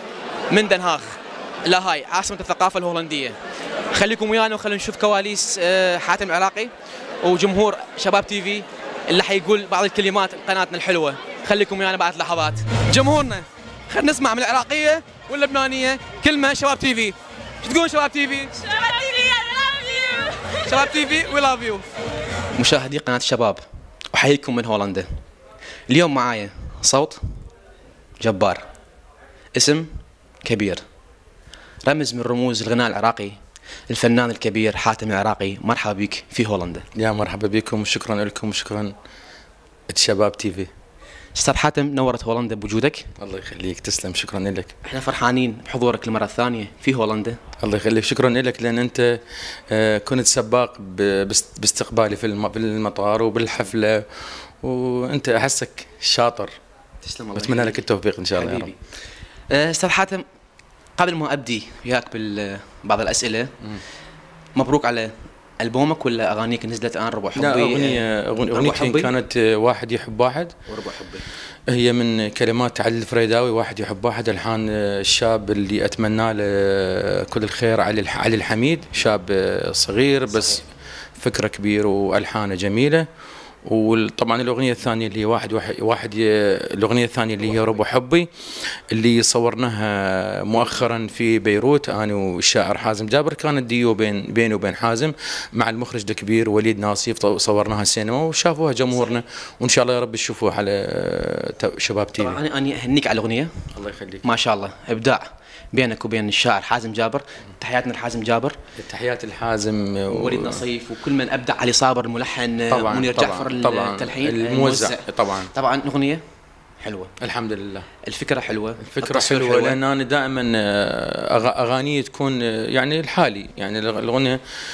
من دنهاغ لاهاي عاصمة الثقافة الهولندية. خليكم ويانا وخلينا نشوف كواليس آه، حاتم العراقي وجمهور شباب تي في اللي حيقول بعض الكلمات قناتنا الحلوة. خليكم ويانا بعد لحظات. جمهورنا خلينا نسمع من العراقية واللبنانية كلمة شباب تي في. شو تقولون شباب تي في؟ شباب تي في وي لاف يو مشاهدي قناة الشباب أحييكم من هولندا. اليوم معايا صوت جبار اسم كبير. رمز من رموز الغناء العراقي الفنان الكبير حاتم العراقي. مرحبا بك في هولندا. يا مرحبا بكم وشكرا لكم وشكرا شباب تي في. أستاذ حاتم نورت هولندا بوجودك. الله يخليك تسلم شكرا لك. إحنا فرحانين بحضورك المره الثانية في هولندا. الله يخليك شكرا لك لأن أنت آه، كنت سباق باستقبالي في الم- في المطار وبالحفلة وأنت أحسك شاطر. تسلم الله واتمنى لك. التوفيق إن شاء الله يا رب. آه، أستاذ حاتم قبل ما أبدي وياك ببعض الأسئلة مبروك على ألبومك ولا أغانيك نزلت الآن ربع حبي؟ لا اغنيه أغنيتين حبي؟ كانت آه، واحد يحب واحد. وربع حبي. هي من كلمات علي الفريداوي واحد يحب واحد. الحان آه، الشاب اللي اتمنى له كل الخير علي علي الحميد. شاب آه، صغير بس صحيح. فكرة كبير وألحانه جميلة. وطبعا الأغنية الثانية اللي هي واحد واحد, الأغنية الثانية اللي هي ربع حبي اللي صورناها مؤخرا في بيروت. أنا والشاعر حازم جابر كانت ديو بين بيني وبين حازم مع المخرج الكبير وليد ناصيف صورناها السينما وشافوها جمهورنا. وإن شاء الله يا رب تشوفوها على شباب تي طبعا أنا أهنيك على الأغنية. الله يخليك. ما شاء الله. إبداع. بينك وبين الشاعر حازم جابر تحياتنا لحازم جابر. تحيات الحازم و- ووليد نصيف وكل من أبدع علي صابر الملحن طبعا منير طبعا جعفر طبعا التلحين الموزع طبعا. طبعا الاغنيه حلوة. الحمد لله. الفكرة حلوة الفكرة التصوير حلوة لأن أنا دائما آه، أغاني تكون آه، يعني الحالي يعني الأغنية